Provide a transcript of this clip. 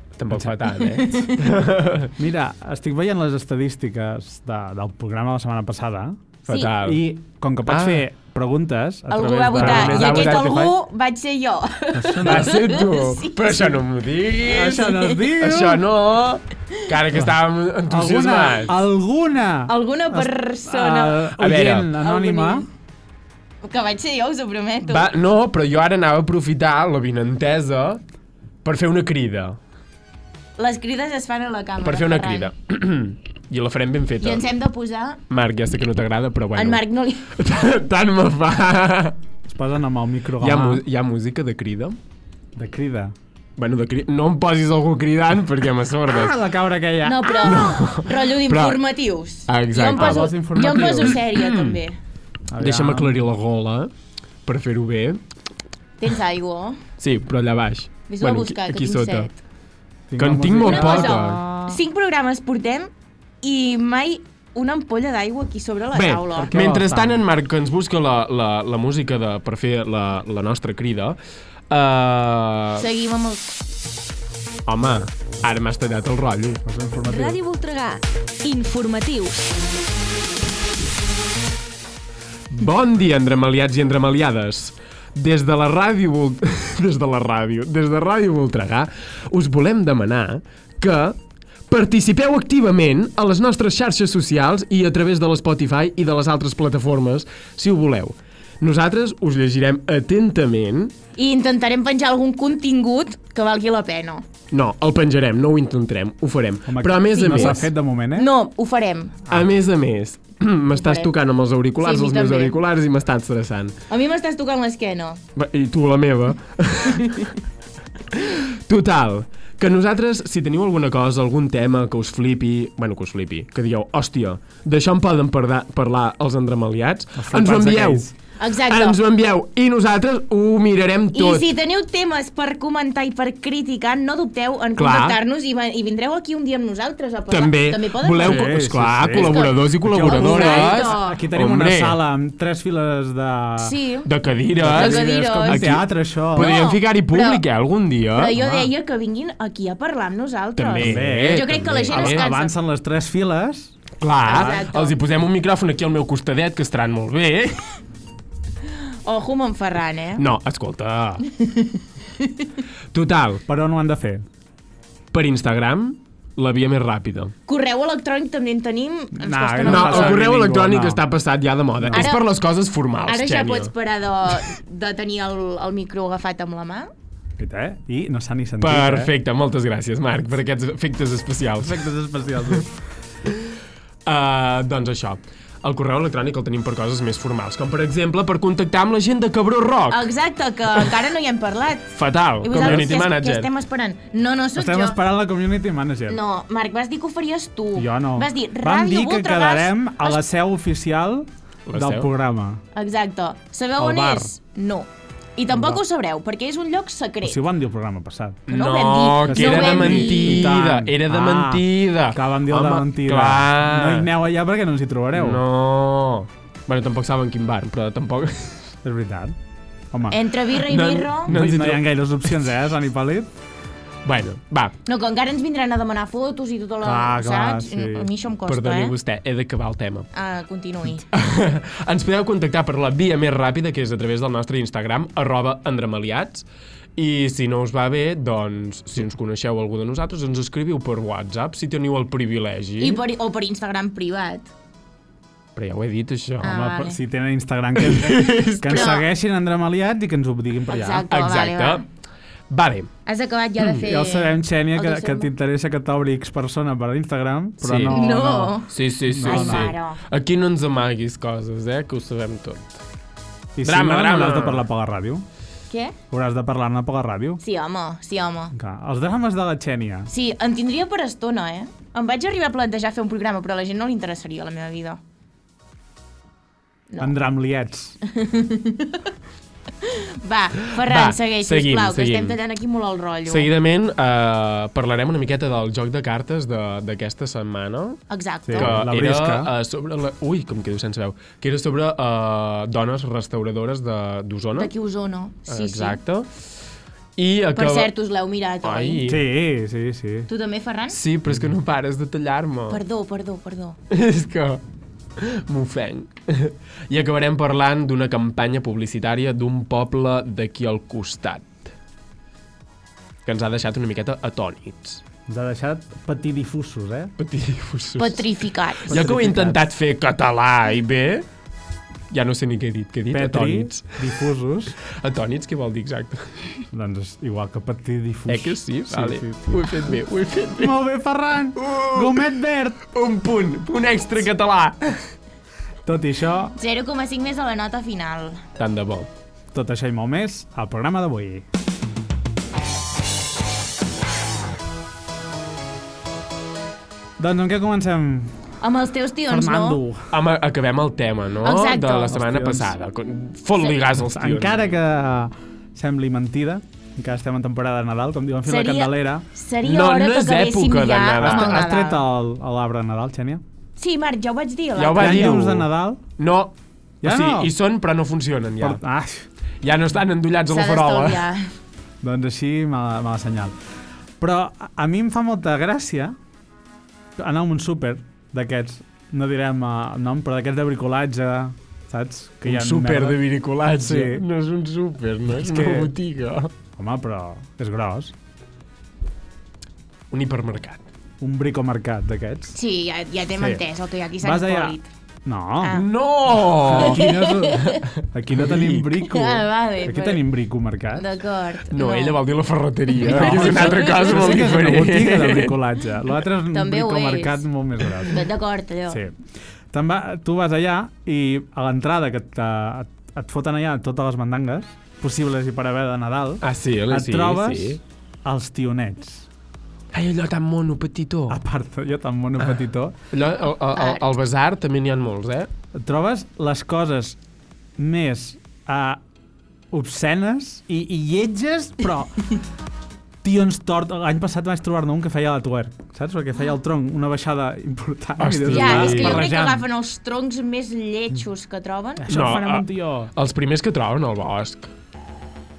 Tampoc fa tant, eh? Mira, estic veient les estadístiques de, del programa de la setmana passada Fatal. i com que pots Ah. fer preguntes... A Algú través va de- votar Només i ha aquest votat algú vaig ser jo. Va ser tu. Sí, Però això no m'ho diguis. Això no es diu! Això no. Que ara que estàvem Alguna, entusiasmats. alguna Alguna persona uh, A veure. oient anònima... que vaig ser jo, us ho prometo. Va, no, però jo ara anava a aprofitar la vinentesa per fer una crida. Les crides es fan a la càmera. Per fer una crida. Ferran. I la farem ben I feta. ens hem de posar... Marc, ja sé que no t'agrada, però bueno. En Marc no li... Tant me fa. Es posen amb el Hi ha, microgama mu- hi ha música de crida? de crida. Bueno, de crida. No em posis algú cridant perquè m'assordes. Ah, la cabra que hi ha. No, però... Rotllo d'informatius. Ah, Mm. exacte. Jo em poso, Ah, vols jo em poso informatius. sèria, també. Aviam. Deixa'm aclarir la gola eh, per fer-ho bé. Tens aigua? Sí, però allà baix. Vés-ho a buscar, aquí, aquí que tinc sota. Ah. set. Que en tinc molt Una poca. cosa, cinc programes portem i mai una ampolla d'aigua aquí sobre la Bé, taula. què mentrestant vols, en Marc que ens busca la, la, la música de, per fer la, la nostra crida, uh, Seguim amb el... home, ara m'has tallat el rotllo. És informatiu. Ràdio Voltregà. Informatius. Bon dia, andramaliats i andramaliades. Des de la ràdio... Vol- Des de la ràdio... Des de Ràdio Voltregà us volem demanar que participeu activament a les nostres xarxes socials i a través de l'Spotify i de les altres plataformes, si ho voleu. Nosaltres us llegirem atentament I intentarem penjar algun contingut que valgui la pena. No, el penjarem, no ho intentarem, ho farem. Home, Però a més a no s'ha més, fet de moment, eh? No, ho farem. a més a més, m'estàs farem. tocant amb els auriculars, Sí, a mi els meus també. auriculars i m'està estressant. A mi m'estàs tocant l'esquena. Va, I tu la meva. Total, que nosaltres, si teniu alguna cosa, algun tema que us flipi, bueno, que us flipi, que digueu, hòstia, d'això en poden parlar, parlar els andramaliats, ens ho flipats envieu. aquells. Exacte. Ens ho envieu i nosaltres ho mirarem I tot. si teniu temes per comentar i per criticar, no dubteu en Clar. contactar-nos i, ve- i vindreu aquí un dia amb nosaltres a parlar. També, També poden voleu, Sí, sí, sí, esclar, sí. sí, col·laboradors i col·laboradores. Exacte. Aquí tenim Hombre. una Hombre. sala amb tres files de... Sí. De cadires. De cadires. Com un Aquí- teatre, això. Podríem No, ficar-hi públic, però- eh, algun dia. Però jo home. deia que vinguin aquí a parlar amb nosaltres. També. També, jo crec que la gent també. es cansa. Avancen les tres files. Clar, Exacte. els hi posem un micròfon aquí al meu costadet, que estaran molt bé. eh? Ojo amb en Ferran, eh? No, escolta. Total, Per on ho han de fer? per Instagram, la via més ràpida. Correu electrònic també en tenim. Ens No, costa no No, el una passa passa. correu ningú, electrònic no. està passat ja de moda. Ara- és per les coses formals, Ara ja Xènia. pots parar de, de tenir el, el micro agafat amb la mà. Escolta, eh? I no s'ha ni sentit, eh? Perfecte, moltes gràcies, Marc, per aquests efectes especials. Efectes especials. uh, doncs això, el correu electrònic el tenim per coses més formals, com per exemple per contactar amb la gent de Cabró Rock. Exacte, que encara no hi hem parlat. Fatal, I vosaltres community què, manager. què estem esperant? No, no, sóc Estem jo. esperant la community manager. No, Marc, vas dir que ho faries tu. Jo no. Vas dir, Vam Ràdio dir que Voltregàs... quedarem a la seu oficial La del seu? programa. Exacte. Sabeu Al on bar. és? No. I tampoc No. ho sabreu, perquè és un lloc O secret. sigui, ho vam dir el programa passat. Que no ho no, vam dir. que era No ho de vam dir. mentida, era de ah, mentida. Que vam dir el de Home, mentida. Clar. No hi aneu allà perquè no ens hi trobareu. No. Bueno, tampoc saben quin bar, però tampoc... És veritat. Home, Entre birra i No, birro... no, no ens hi no hi ha tro- gaires opcions, eh, Sani Pàl·lid? Bueno, va, No, que encara ens vindran a demanar fotos i tota la... Clar, Ah, clar, saps? sí. A mi això em costa, perdoni eh? vostè, he d'acabar el tema. Ah, continuï. Ens podeu contactar per la via més ràpida, que és a través del nostre Instagram, arroba andramaliats, i si no us va bé, doncs, si ens coneixeu algú de nosaltres, ens escriviu per WhatsApp, si teniu el privilegi. I per, o per Instagram privat. Però ja ho he dit, això. Ah, Home, vale. però si tenen Instagram, que, ens- que ens Però- segueixin endramaliats i que ens ho diguin per allà. Exacte. vale, Exacte. Vale, Has acabat ja de fer... Mm. Ja ho sabem, Xènia, el que, teu que sermó. t'interessa que t'obrics persona per Instagram, però Sí. no, No. Sí, sí, sí, No, sí. no. Aquí no ens amaguis coses, eh, que ho sabem tot. I si Drama, no, drama. hauràs de parlar per la ràdio. Què? Hauràs de parlar-ne per la ràdio. Sí, home, sí, home. Clar, els drames de la Xènia. Sí, en tindria per estona, eh? Em vaig arribar a plantejar fer un programa, però a la gent no li interessaria la meva vida. No. Endramliets. Va, Ferran, Va, segueix, seguim, sisplau, que seguim. estem tallant aquí molt el rotllo. Seguidament eh, parlarem una miqueta del joc de cartes de- d'aquesta setmana. Exacte. Sí. que la era brisca. eh, sobre la... Ui, que em quedo sense veu. Que era sobre eh, dones restauradores de- d'Osona. D'aquí us o no. Sí, Exacte. I sí. Per acaba... cert, us l'heu mirat, oi? Ai. Sí, sí, sí. Tu també, Ferran? Sí, però és que no pares de tallar-me. Perdó, perdó, perdó. És que m'ofenc. I acabarem parlant d'una campanya publicitària d'un poble d'aquí al costat que ens ha deixat una miqueta atònits. Ens ha deixat patidifusos, eh? Patifussos. Petrificats. Jo que ho he intentat fer català i bé, ja no sé ni què he dit, què he dit? Petri, Atònits. difusos. Atònits, què vol dir exacte? doncs és igual que patidifus. Eh que sí? Vale. Sí, Ho he fet bé, ho he fet bé. Molt bé, Ferran! Uh! Gomet verd! Un punt, un extra català. Tot i això, 0,5 més a la nota final. Tant de bo. tot això i molt més al programa d'avui. Doncs amb què comencem, Amb els teus tions, Fernando? Doncs no? Home, acabem el tema, no? Exacte. De la setmana Els tions. passada. Con- Fot-li gas als tions. Encara que sembli mentida, encara estem en temporada de Nadal, com diuen fent la Seria- Candelera. Seria No, hora no que és acabéssim època de ja Nadal. amb el Has Nadal. tret el- a l'arbre de Nadal, Xènia? Sí, Marc, ja ho vaig dir. Ja ho l'altre va Hi ha dir. llums de Nadal? No. Ja o sigui, no. hi són, però no funcionen ja. Per, ah, Ja no estan endollats a S'ha la eh? farola. d'estalviar. doncs així me la, me la senyal. Però a, a mi em fa molta gràcia anar a un súper d'aquests, no direm el nom, però d'aquests de bricolatge, saps? hi Un ha súper merda. de vinicolatge. Sí. eh? No és un súper, no és, És una que- botiga. Home, però és gros. Un hipermercat. Un bricomercat d'aquests. Sí, ja, ja t'hem Sí. entès el que hi ha aquí a Sant Hipòlit. No, Ah. No! aquí, no és, aquí no tenim brico. Ah, vale, aquí però- tenim bricomercat. D'acord. No, ella vol dir la ferreteria, No. que és una altra cosa Però molt sí que és una diferent. botiga de bricolatge. L'altre és un Doncs També ho bricomercat és. molt més gros. D'acord, allò. Sí. Te'n va, tu vas allà i a l'entrada que et, et, et foten allà totes les mandangues possibles i per haver de Nadal, Ah, sí, et hola, sí, trobes sí. els tionets. Ai, allò tan mono, petitó. A part, jo tan mono petitó, Allò, al, al, al, Ah. al bazar també n'hi ha molts, eh? et trobes les coses més uh, obscenes i, i lletges, però tions tort. L'any passat vaig trobar-ne un que feia la twerk, saps? Perquè feia el tronc una baixada important. i Hòstia. dius, Ja, "Va, és que jo crec que barrejant". agafen els troncs més lletjos que troben. Això no, eh, No, ho fan amb ah. un tió. Els primers que troben al bosc.